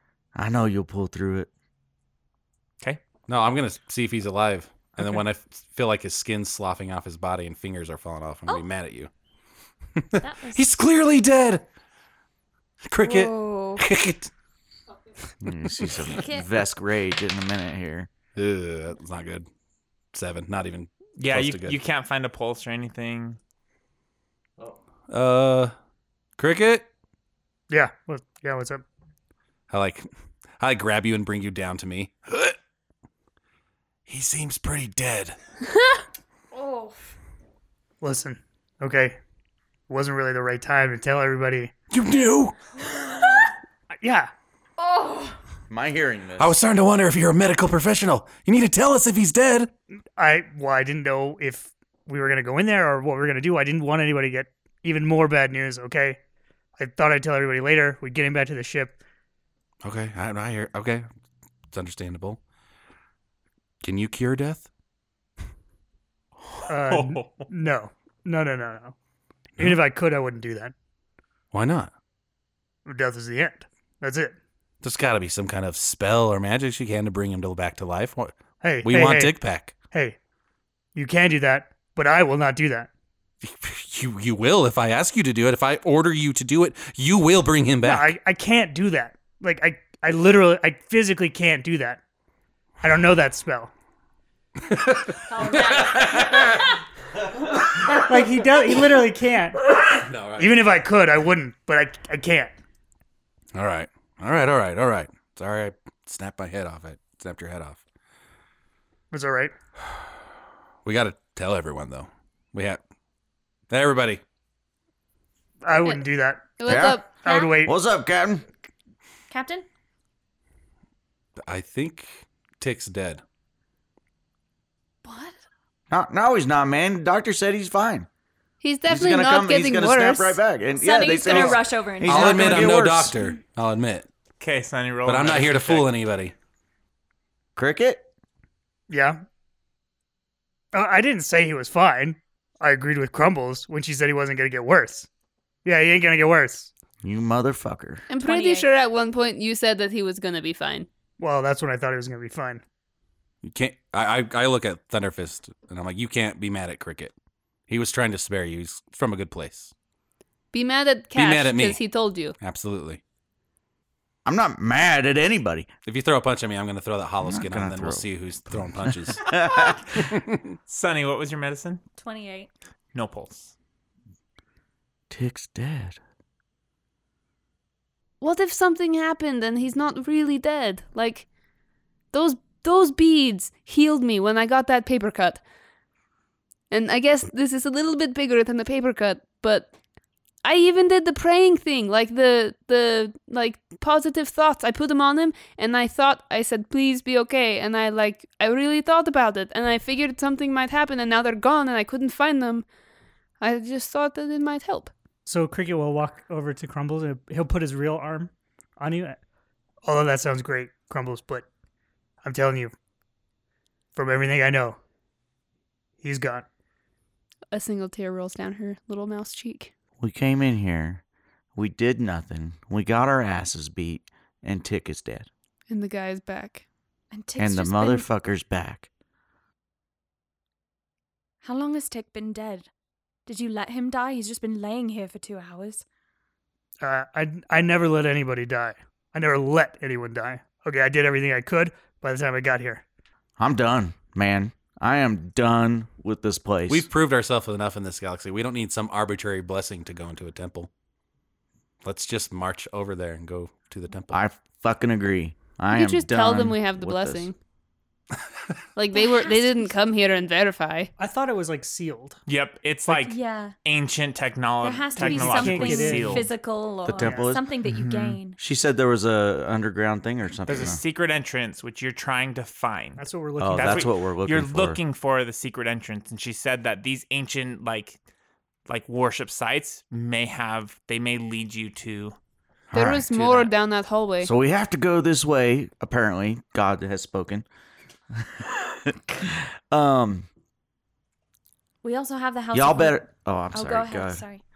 I know you'll pull through it. okay. No, I'm gonna see if he's alive. And then when I f- feel like his skin's sloughing off his body and fingers are falling off, I'm gonna be mad at you. That was He's clearly dead. Cricket. Whoa. Cricket. You're gonna see some Tick. Vesk rage in a minute here. Ugh, that's not good. Seven, not even. Yeah, Close you to good. you can't find a pulse or anything. Uh, cricket. Yeah. Well, yeah. What's up? I like, I grab you and bring you down to me. He seems pretty dead. Listen. Okay. Wasn't really the right time to tell everybody. You knew. Yeah. Am I hearing this? I was starting to wonder if you're a medical professional. You need to tell us if he's dead. I well, I didn't know if we were gonna go in there or what we were gonna do. I didn't want anybody to get even more bad news. Okay, I thought I'd tell everybody later. We'd get him back to the ship. Okay, I, I hear. Okay, it's understandable. Can you cure death? Uh, n- Oh. no, no, no, no, no. Even if I could, I wouldn't do that. Why not? Death is the end. That's it. There's got to be some kind of spell or magic she can to bring him to, back to life. What- Hey, We hey, want hey, Dick Pack. Hey, you can do that, but I will not do that. You you will if I ask you to do it. If I order you to do it, you will bring him No, back. I I can't do that. Like I I literally I physically can't do that. I don't know that spell. like he does, he literally can't. no, all right. Even if I could, I wouldn't, but I, I can't. all right, all right, all right, all right. Sorry, I snapped my head off. I snapped your head off. It's all right. We got to tell everyone though. We have everybody. I wouldn't do that. What's Yeah. up? I would wait. What's up, Captain? Captain. I think Tick's dead. What? No, no, he's not, man. The doctor said he's fine. He's he's definitely gonna not come. getting he's gonna worse. snap right back. And yeah, they Sonny's said gonna he's- rush over and. he's I'll not admit gonna I'm get no worse. doctor. I'll admit, Okay, Sunny roll. but I'm not another here to fool check. anybody. Cricket. Yeah. Uh, I didn't say he was fine. I agreed with Crumbles when she said he wasn't going to get worse. Yeah, he ain't going to get worse. You motherfucker. I'm pretty 28. sure at one point you said that he was gonna be fine. Well, that's when I thought he was going to be fine. You can't. I, I I look at Thunderfist and I'm like, you can't be mad at Cricket. He was trying to spare you. He's from a good place. Be mad at Cash mad at me. because he told you. Absolutely. I'm not mad at anybody. If you throw a punch at me, I'm going to throw that hollow I'm not skin on, gonna and then we'll throw- see who's throwing punches. Sunny, what was your medicine? Twenty-eight. No pulse. Tick's dead. What if something happened and he's not really dead? Like those those beads healed me when I got that paper cut. And I guess this is a little bit bigger than the paper cut, but I even did the praying thing, like the the like positive thoughts. I put them on him and I thought I said please be okay and I like I really thought about it and I figured something might happen and now they're gone and I couldn't find them. I just thought that it might help. So Cricket will walk over to Crumbles and he'll put his real arm on you. Although Oh, that sounds great, Crumbles, but I'm telling you, from everything I know, he's gone. A single tear rolls down her little mouse cheek. We came in here. We did nothing. We got our asses beat, and Tick is dead. And the guy is back. And, Tick's and the just Been, motherfucker's back. how long has Tick been dead? Did you let him die? He's just been laying here for two hours. Uh, I I never let anybody die. I never let anyone die. Okay, I did everything I could by the time I got here. I'm done, man. I am done with this place. We've proved ourselves enough in this galaxy. We don't need some arbitrary blessing to go into a temple. Let's just march over there and go to the temple. I fucking agree. I you am could just tell them done we have the with this. blessing. like they were, they didn't come here and verify. I thought it was like sealed. Yep, it's like yeah, ancient there technology. has to be something technologically Can't get in. sealed. physical or The temple is- something that you gain. She said there was a underground thing or something. There's a huh? secret entrance which you're trying to find. That's what we're looking oh, for. that's that's what what, we're looking you're for. looking for the secret entrance and she said that these ancient like like worship sites may have they may lead you to There Alright, was do more that. down that hallway. So we have to go this way. Apparently, God has spoken. um, We also have the house. y'all of Hol- better. Oh, I'm Oh, sorry. go ahead. God. Sorry.